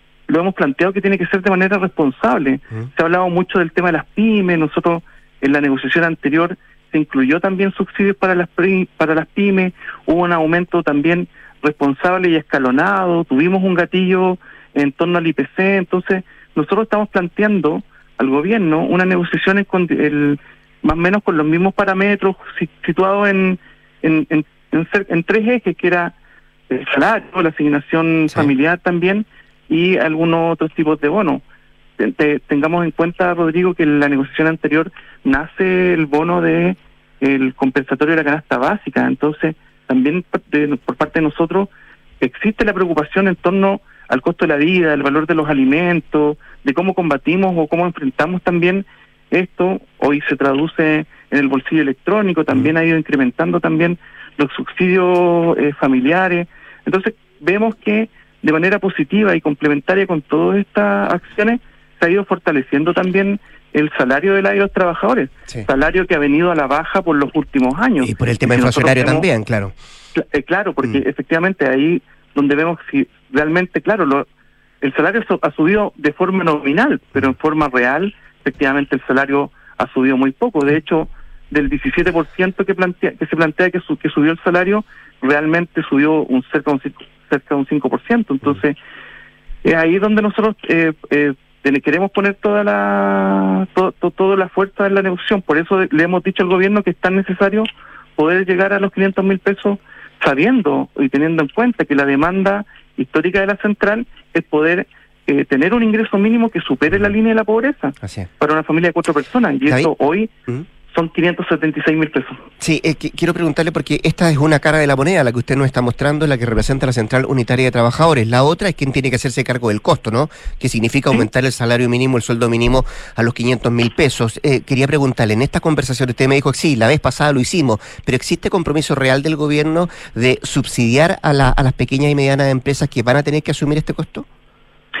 lo hemos planteado que tiene que ser de manera responsable. Se ha hablado mucho del tema de las pymes. Nosotros en la negociación anterior se incluyó también subsidios para las para las pymes. Hubo un aumento también responsable y escalonado. Tuvimos un gatillo en torno al IPC. Entonces nosotros estamos planteando al gobierno una negociación con el, más o menos con los mismos parámetros situados en, en, en, en, tres ejes, que era el salario, la asignación familiar también y algunos otros tipos de bonos. tengamos en cuenta, Rodrigo, que en la negociación anterior nace el bono de el compensatorio de la canasta básica. Entonces, también por parte de nosotros existe la preocupación en torno al costo de la vida, el valor de los alimentos, de cómo combatimos o cómo enfrentamos también esto. Hoy se traduce en el bolsillo electrónico, también ha ido incrementando también los subsidios eh, familiares. Entonces vemos que de manera positiva y complementaria con todas estas acciones se ha ido fortaleciendo también el salario de, los trabajadores, salario que ha venido a la baja por los últimos años. Y por el tema inflacionario también, claro. Eh, claro, porque mm. efectivamente ahí donde vemos si realmente, claro, lo, el salario ha subido de forma nominal, pero en forma real, efectivamente el salario ha subido muy poco. De hecho, del 17% que, plantea, que se plantea que, que subió el salario, realmente subió un cerca de un, cerca de un 5%. Entonces, es ahí donde nosotros eh, eh, queremos poner toda la toda la fuerza en la negociación. Por eso le hemos dicho al gobierno que es tan necesario poder llegar a los 500 mil pesos sabiendo y teniendo en cuenta que la demanda histórica de la central es poder eh, tener un ingreso mínimo que supere la línea de la pobreza para una familia de cuatro personas. Y eso hoy ¿Mm? Son 576 mil pesos. Sí, eh, quiero preguntarle porque esta es una cara de la moneda, la que usted nos está mostrando, la que representa la Central Unitaria de Trabajadores. La otra es quien tiene que hacerse cargo del costo, ¿no? Que significa aumentar el salario mínimo, el sueldo mínimo a los 500 mil pesos. Eh, quería preguntarle, en esta conversación usted me dijo, sí, la vez pasada lo hicimos, pero ¿existe compromiso real del gobierno de subsidiar a, a las pequeñas y medianas empresas que van a tener que asumir este costo?